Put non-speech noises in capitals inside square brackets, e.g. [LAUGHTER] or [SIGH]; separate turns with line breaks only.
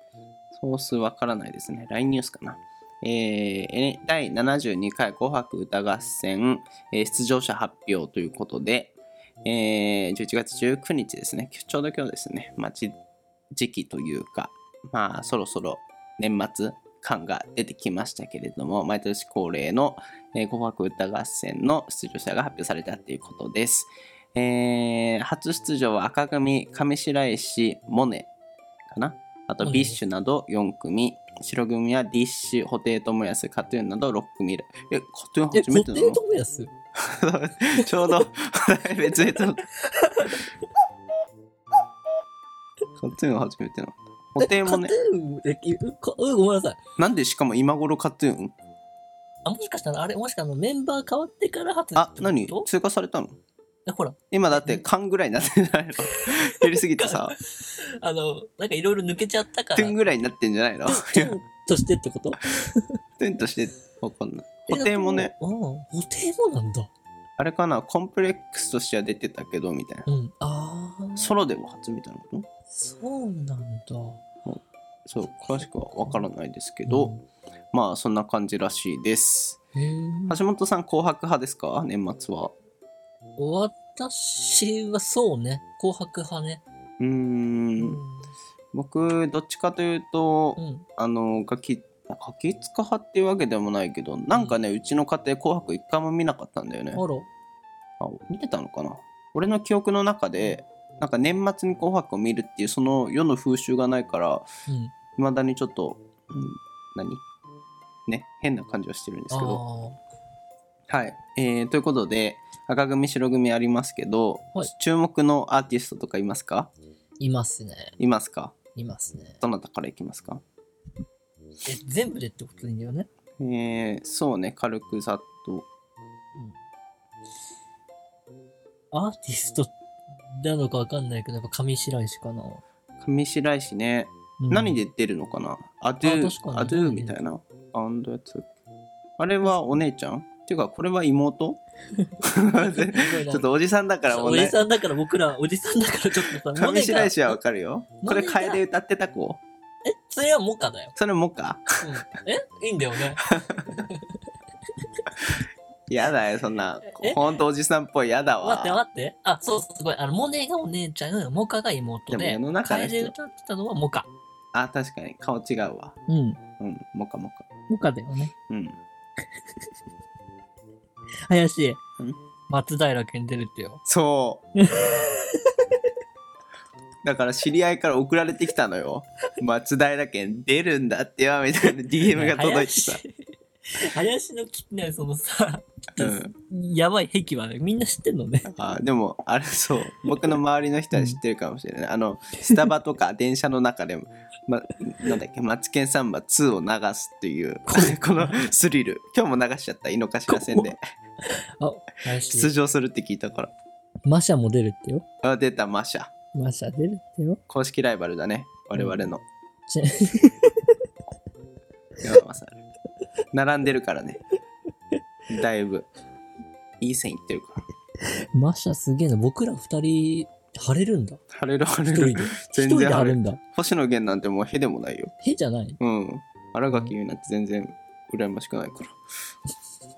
ソースわからないですね。LINE ニュースかなえーえー第72回紅白歌合戦、えー出場者発表ということで、えー11月19日ですね。ちょうど今日ですね。まあじ時期というか、まあそろそろ年末感が出てきましたけれども、毎年恒例の、えー紅白歌合戦の出場者が発表されたということです。えー初出場は赤組、上白石、モネかなあと
モネ
ビッシュなど4組、白組はディッシュ、布袋寅泰、カトゥーンなど6組。え、カトゥーン
え、
初
固
めてな
定
の
友康
[LAUGHS] ちょうど別々の。カトゥーン初めてなの。布袋もね
カ、トゥーンえ、いこうんごめんなさい。
なんでしかも今頃カトゥーン
あ、もしかしたら、あれ、もしかしたらメンバー変わってから初
あ、
な
何追加されたの
ほら、
今だって缶ぐらいになって
[LAUGHS]
ないのやりすぎてさ、
あの、なんかいろいろ抜けちゃったから。
トゥン
[LAUGHS]
ぐらいになってんじゃないのい
ト
[LAUGHS]
ゥ
や
ンとしてってこと
トゥンとしてわかんない。 [LAUGHS] 固定もね、。
えだからうん。固定もなんだ。
あれかな、コンプレックスとしては出てたけど、みたいな
う。ん。ああ。
ソロでは初みたいなこと
そうなんだ。
そう、詳しくはわからないですけど、まあそんな感じらしいです。
うん、へー
橋本さん、紅白派ですか年末は。
私はそうね。紅白派ね。
うー、
うん
僕、どっちかというと、
うん。
あの、ガキ、ガキ使派っていうわけでもないけど、なんかね、うちの家庭、紅白一回も見なかったんだよね。
あら。
あ見てたのかな俺の記憶の中でなんか年末に「紅白」を見るっていうその世の風習がないから
うん。
いまだにちょっと、うん、何ね変な感じはしてるんですけどはい、えーということで赤組白組ありますけど、
はい
注目のアーティストとかいますか
あーいますね。
いますか
いますね。
どなたからいきますか
え、全部でってことでいいんだよね。
えー、そうね軽くざっと
アーティストなのかわかんないけど、やっぱ上白石かな。
上白石ね、
うん
何で出るのかなアドゥ
あ確かに
アドゥみたいなバンドやつあれはお姉ちゃんっていうかこれは
[LAUGHS]
妹ちょっとおじさんだからもう
おじ
ね
さんだから僕ら、おじさんだからちょっとさ、
[LAUGHS] 上白石はわ
モネが
かるよこ
モネが
れ楓歌ってた子
え、それはモカだよ。
それもか
うんえいいんだよ
[LAUGHS]
ね。
やだよそんな
え
ほんとおじさんっぽいやだ
待って
わ
待って。あ、そうそう、すごい。あの、モネがお姉ちゃん、モカが妹
で
で、
も世の中の人
楓歌ってたのはモカ。
あ確かに顔違うわ
うん。
うんもかもか
モカだよね。
うん
林、松平健出るってよ。
そう [LAUGHS] だから知り合いから送られてきたのよ松平県出るんだってよみたいな DM が届いてさ
林 [LAUGHS] 林のきね、そのさ、
うん
やばい壁はみんな知ってんのね。
あでもあれそう僕の周りの人は知ってるかもしれない、あのスタバと [LAUGHS] か電車の中でも、ま、なんだっけ「マツケンサンバ2」を流すっていうこれこのスリル今日も流しちゃった井の頭線で
あ、
出
林、
場するって聞いたか
マシャも出るってよ。
らあ出たマシャ
マシャ出るってよ。
公式ライバルだね我々の
ち
山田さん並んでるからねだいぶいい線いってるから
マシャすげえな。僕ら二人、晴れるんだ。
晴れる晴れ
一人
る
で。一
全
人
然
で
晴れ
晴れ
る
るんだ。
星野源なんてもうへでもないよ
へじゃない
うん。新垣結衣なんて全然羨ましくないから。